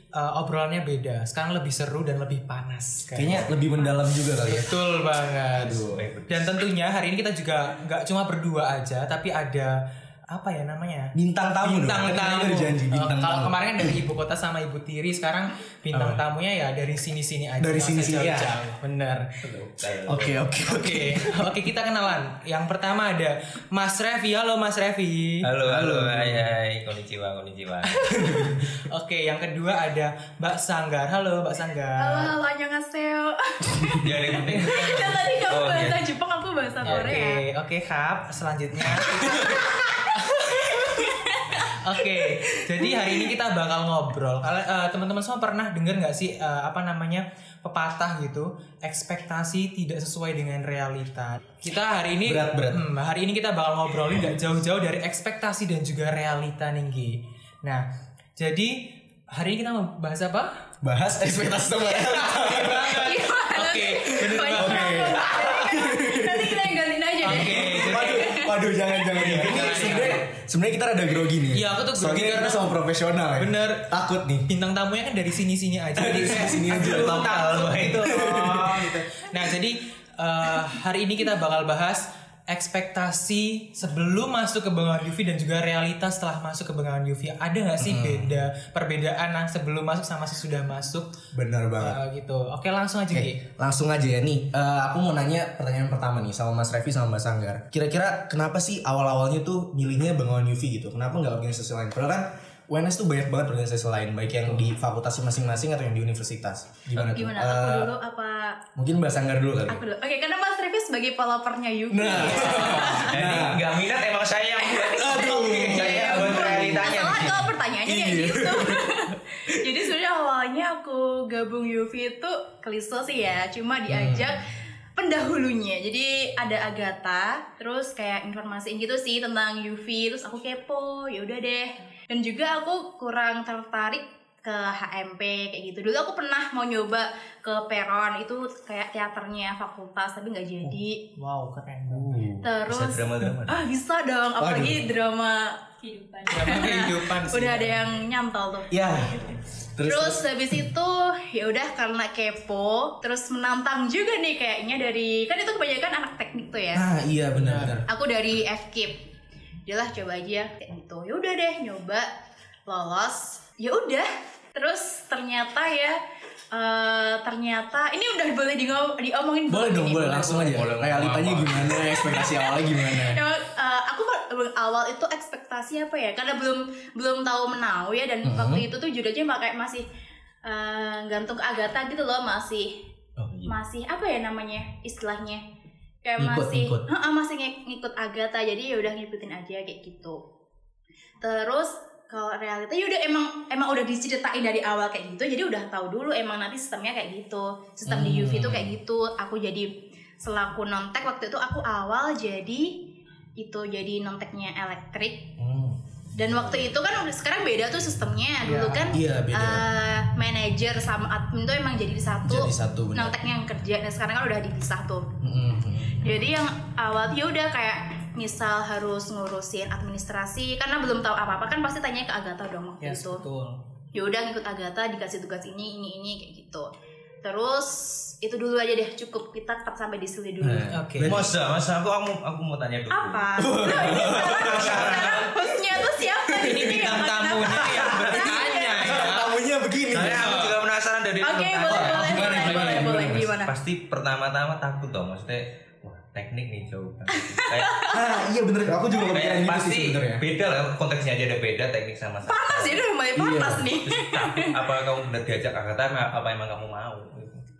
eh, obrolannya beda. Sekarang lebih seru dan lebih panas. kayak. Kayaknya lebih mendalam juga kali ya. Betul banget. eh, Dan tentunya hari ini kita juga nggak cuma berdua aja tapi ada apa ya namanya? Bintang tamu. dong. Bintang Tadi kan tamu. udah janji Eh, bintang Kalau tamu. kemarin kan dari ibu kota sama ibu tiri, sekarang bintang tamunya ya dari sini-sini aja. Dari nggak usah sini-sini ya. jauh-jauh. Bener. Oke, oke, oke. Oke, oke kita kenalan. Yang pertama ada Mas Revi. Halo Mas Revi. Halo, halo, hai, hai, konnichiwa, konnichiwa. Oke, yang kedua ada Mbak Sanggar. Halo Halo, Mbak Sanggar. halo, annyeonghaseyo. Dia ada yang penting. Kan tadi kamu Oh, bahasa Jepang, aku bahasa Korea. ya. iya. Oke, oke Kap. Selanjutnya. Oke, jadi hari ini kita bakal ngobrol. Kalian eh, teman-teman semua pernah dengar nggak sih eh, apa namanya pepatah gitu, ekspektasi tidak sesuai dengan realita. Kita hari ini Berat, berat. Hmm, hari ini kita bakal ngobrolin nggak jauh-jauh dari ekspektasi dan juga realita nih, Gi. Nah, jadi hari ini kita mau bahas apa? Bahas ekspektasi sama Gimana Oke, sih? bener Banyak banget. banget. Nanti kita gantiin aja deh. Oke, jadi Waduh, waduh jangan jangan ya. Ini jangan, sebenarnya sebenarnya kita rada grogi nih. Iya, aku tuh grogi Soalnya karena- kita sama profesional. ya. Bener. Takut nih. bintang tamunya kan dari sini-sini aja. Jadi kayak, sini aja, aduh, tampal. takut gitu. loh, gitu. Nah, jadi eh, hari ini kita bakal bahas ekspektasi sebelum masuk ke bengawan UV dan juga realitas setelah masuk ke bengawan UV. Ada nggak sih beda perbedaan nah, sebelum masuk sama sesudah masuk Bener banget. Eh, gitu. Oke, langsung aja, Ki. Oke, langsung aja ya nih. Eh, aku mau nanya pertanyaan pertama nih sama Mas Revi sama Mas Sanggar. Kira-kira kenapa sih awal-awalnya tuh milihnya Bengawan UV gitu? Kenapa nggak organisasi lain? Padahal kan UNS tuh banyak banget organisasi lain, baik yang di fakultas masing-masing atau yang di universitas. Gimana, Gimana, tuh? aku Eh, dulu apa mungkin Mbak Sanggar dulu kali. aku dulu? Oke, karena Mas Revi sebagai followernya Yuki. Nah. Jadi Iya. nggak minat emang saya yang buat. Aduh. saya yang buat realitanya. Masalah kalau pertanyaannya kayak Iya. gitu. Jadi sebenarnya awalnya aku gabung Yuvi itu klise sih ya, cuma diajak pendahulunya. Jadi ada Agatha, terus kayak informasiin gitu sih tentang Yuvi, terus aku kepo, ya udah deh. Dan juga aku kurang tertarik ke HMP kayak gitu dulu aku pernah mau nyoba ke Peron itu kayak teaternya fakultas tapi nggak jadi Wow, keren banget. Bisa terus drama-drama. ah bisa dong apalagi drama kehidupan Drama kehidupan sih. udah ada yang nyantol tuh Ya. terus, habis itu ya udah karena kepo terus menantang juga nih kayaknya dari kan itu kebanyakan anak teknik tuh ya Nah, iya benar-benar. aku dari FKIP udahlah coba aja kayak gitu ya udah deh nyoba lolos ya udah terus ternyata ya eh, ternyata ini udah boleh di diomongin Boleh belum dong, ini? boleh langsung aja. Boleh, boleh. Realitanya Apa? gimana? Ekspektasi awalnya gimana? Ya, eh, aku ber- awal itu ekspektasi apa ya? Karena belum belum tahu menau ya dan waktu itu tuh judulnya pakai masih eh, gantung ke Agatha gitu loh masih Oh, iya. masih apa ya namanya istilahnya kayak Ngikut, masih ngikut. Heeh, masih ngik- ngikut Agatha jadi ya udah ngikutin aja kayak gitu. Terus kalau realita ya udah emang emang udah diceritain dari awal kayak gitu jadi udah tahu dulu emang nanti sistemnya kayak gitu sistem di UV itu kayak gitu aku jadi selaku nontek waktu itu aku awal jadi itu jadi nonteknya elektrik Hmm. dan waktu itu kan udah- sekarang beda tuh sistemnya dulu Iya. kan Iya, beda. eh, manajer sama admin tuh emang jadi satu Jadi satu, benar. nonteknya yang kerja dan sekarang kan udah dipisah tuh Mm-mm. jadi yang awal ya udah kayak misal harus ngurusin administrasi karena belum tahu apa apa kan pasti tanya ke Agatha dong waktu Yes, itu betul. ya udah ngikut Agatha dikasih tugas ini ini ini kayak gitu terus itu dulu aja deh cukup kita tetap sampai di sini dulu Nah, Oke. Masa, masa aku, aku, aku mau tanya dulu. apa Loh, ini sekarang sekarang hostnya tuh siapa di Ini sini bintang Kenapa? tamunya yang bertanya ya. Tamunya begini. Nah, Soalnya aku juga penasaran dari oke teman-teman. boleh Wah, boleh boleh Gimana, gimana, boleh gimana, boleh Mas? gimana Pasti pertama-tama takut dong, maksudnya wah teknik nih jauh banget. Kayak Ah, iya bener. Aku juga kepikiran kayak gitu sih Eh, pasti sebenarnya. beda lah konteksnya aja ada beda teknik sama sastra. panas ya udah mulai panas nih Terus takut, apa kamu benar diajak angkatan apa emang kamu mau gitu.